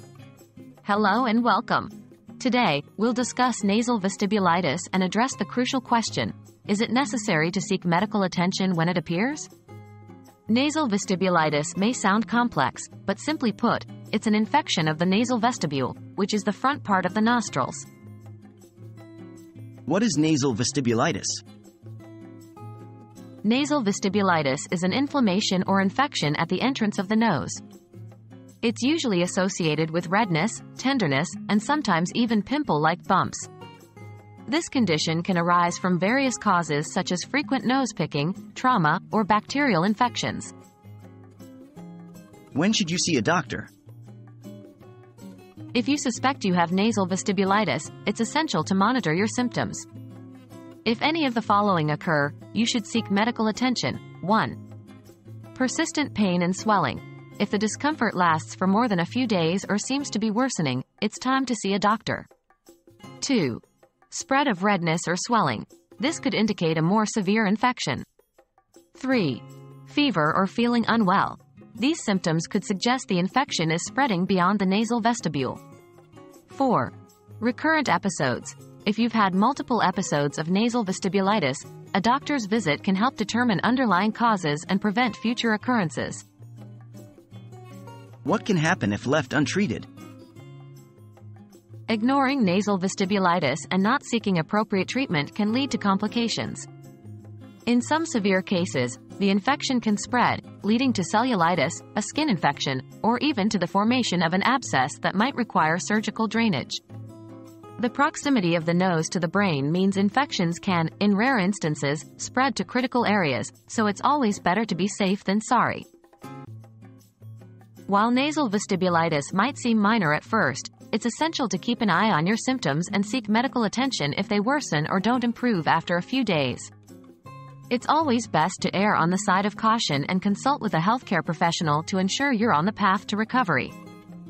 Hello and welcome. Today, we'll discuss nasal vestibulitis and address the crucial question Is it necessary to seek medical attention when it appears? Nasal vestibulitis may sound complex, but simply put, it's an infection of the nasal vestibule, which is the front part of the nostrils. What is nasal vestibulitis? Nasal vestibulitis is an inflammation or infection at the entrance of the nose. It's usually associated with redness, tenderness, and sometimes even pimple like bumps. This condition can arise from various causes such as frequent nose picking, trauma, or bacterial infections. When should you see a doctor? If you suspect you have nasal vestibulitis, it's essential to monitor your symptoms. If any of the following occur, you should seek medical attention. 1. Persistent pain and swelling. If the discomfort lasts for more than a few days or seems to be worsening, it's time to see a doctor. 2. Spread of redness or swelling. This could indicate a more severe infection. 3. Fever or feeling unwell. These symptoms could suggest the infection is spreading beyond the nasal vestibule. 4. Recurrent episodes. If you've had multiple episodes of nasal vestibulitis, a doctor's visit can help determine underlying causes and prevent future occurrences. What can happen if left untreated? Ignoring nasal vestibulitis and not seeking appropriate treatment can lead to complications. In some severe cases, the infection can spread, leading to cellulitis, a skin infection, or even to the formation of an abscess that might require surgical drainage. The proximity of the nose to the brain means infections can, in rare instances, spread to critical areas, so it's always better to be safe than sorry. While nasal vestibulitis might seem minor at first, it's essential to keep an eye on your symptoms and seek medical attention if they worsen or don't improve after a few days. It's always best to err on the side of caution and consult with a healthcare professional to ensure you're on the path to recovery.